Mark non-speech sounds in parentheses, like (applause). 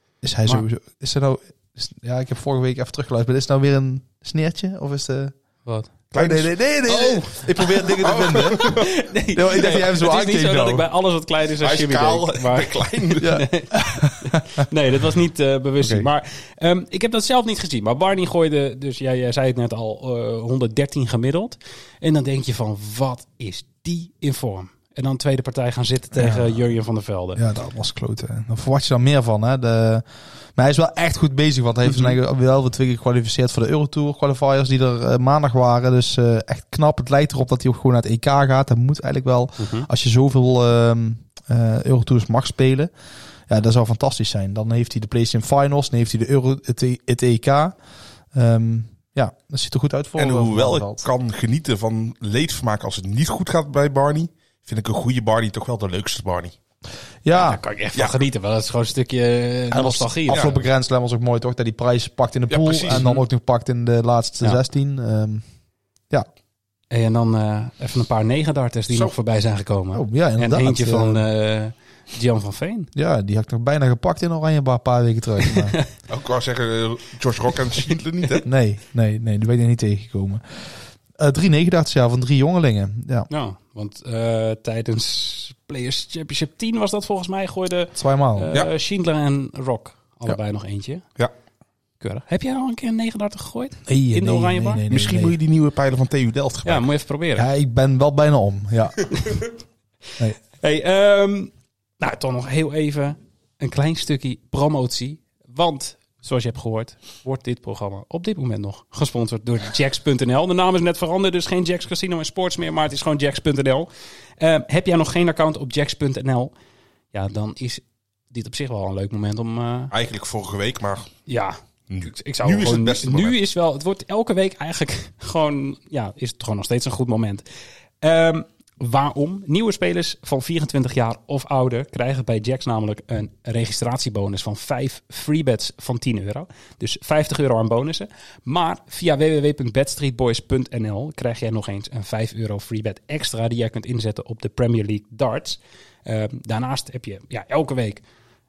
Is hij Maar- sowieso... Is er nou... is- ja, ik heb vorige week even teruggeluisterd. Maar is het nou weer een sneertje? Of is eh, de... Wat? Nee, nee, nee, nee, nee. nee. Ik probeer dingen Oh, te vinden. (laughs) Nee, Nou, dacht dat jij hem zo Het is niet aankeek, zo dat nou. ik bij alles wat klein is als Hij is Jimmy kaal (laughs) denk, en maar- klein. Ja. Nee, dat was niet eh bewust. Oké. Maar ehm, ik heb dat zelf niet gezien. Maar Barney gooide, dus jij, jij zei het net al, eh, 113 gemiddeld. En dan denk je van, wat is die in vorm? En dan tweede partij gaan zitten tegen Jurjen van der Velde. Ja, dat was kloten. Dan verwacht je dan meer van. Hè? De... Maar hij is wel echt goed bezig. Want hij heeft Mhm. eigenlijk wel weer twee keer gekwalificeerd voor de Eurotour qualifiers. Die er eh, maandag waren. Dus eh, echt knap. Het lijkt erop dat hij ook gewoon naar het EK gaat. Dat moet eigenlijk wel. Mhm. Als je zoveel ehm eh, Eurotours mag spelen. Ja, dat zou fantastisch zijn. Dan heeft hij de PlayStation Finals. Dan heeft hij de Euro, het, E- het EK. Ehm, ja, dat ziet er goed uit voor En eh, Van der hoewel ik Veld. kan genieten van leedvermaak als het niet goed gaat bij Barney, vind ik een goede Barney toch wel de leukste Barney. Ja, Daar kan ik echt Ja. van genieten. Want dat is gewoon een stukje eh, En nostalgie. was, afgelopen Grand Slam was ook mooi, toch? Dat die prijs pakt in de Ja, pool precies. en dan ook nog pakt in de laatste Ja. 16. Ehm, Hey, en dan eh, even een paar negendarters die Zo. nog voorbij zijn gekomen. oh, ja, en inderdaad. eentje Eh, van eh Jan van Veen. ja, die had ik nog bijna gepakt in Oranje een paar weken (laughs) terug. Maar Ook al zeggen eh, George Rock en Schindler niet, hè? nee, nee, nee, die ben ik er niet tegengekomen. Eh drie negendaagse jaar van drie jongelingen. Ja, Nou, want eh, tijdens Players Championship 10 was dat volgens mij, gooide tweemaal. eh Ja. Schindler en Rock allebei nog eentje. Ja. Keurig. Heb jij al een keer een 39 gegooid? Nee, nee, in de nee, Oranje nee, Bar? nee, nee, Misschien nee. moet je die nieuwe pijlen van TU Delft Ja, gebruiken. moet je even proberen. Ja, ik ben wel bijna om. (laughs) Ja. Hey, ehm, nou, toch nog heel even een klein stukje promotie. Want, zoals je hebt gehoord, wordt dit programma op dit moment nog gesponsord door Jacks.nl. De naam is net veranderd, dus geen Jacks Casino en Sports meer, maar het is gewoon Jacks.nl. Ehm, heb jij nog geen account op Jacks.nl? Ja, dan is dit op zich wel een leuk moment om... eh, Eigenlijk vorige week, maar ja, nu. Ik zou nu gewoon, is het beste Nu moment. is wel, het wordt elke week eigenlijk (laughs) gewoon, ja, is het gewoon nog steeds een goed moment. Ehm, waarom? Nieuwe spelers van 24 jaar of ouder krijgen bij Jacks namelijk een registratiebonus van 5 freebets van 10 euro. Dus 50 euro aan bonussen. Maar via www.bedstreetboys.nl krijg jij nog eens een 5 euro freebet extra die jij kunt inzetten op de Premier League darts. Ehm, daarnaast heb je ja, elke week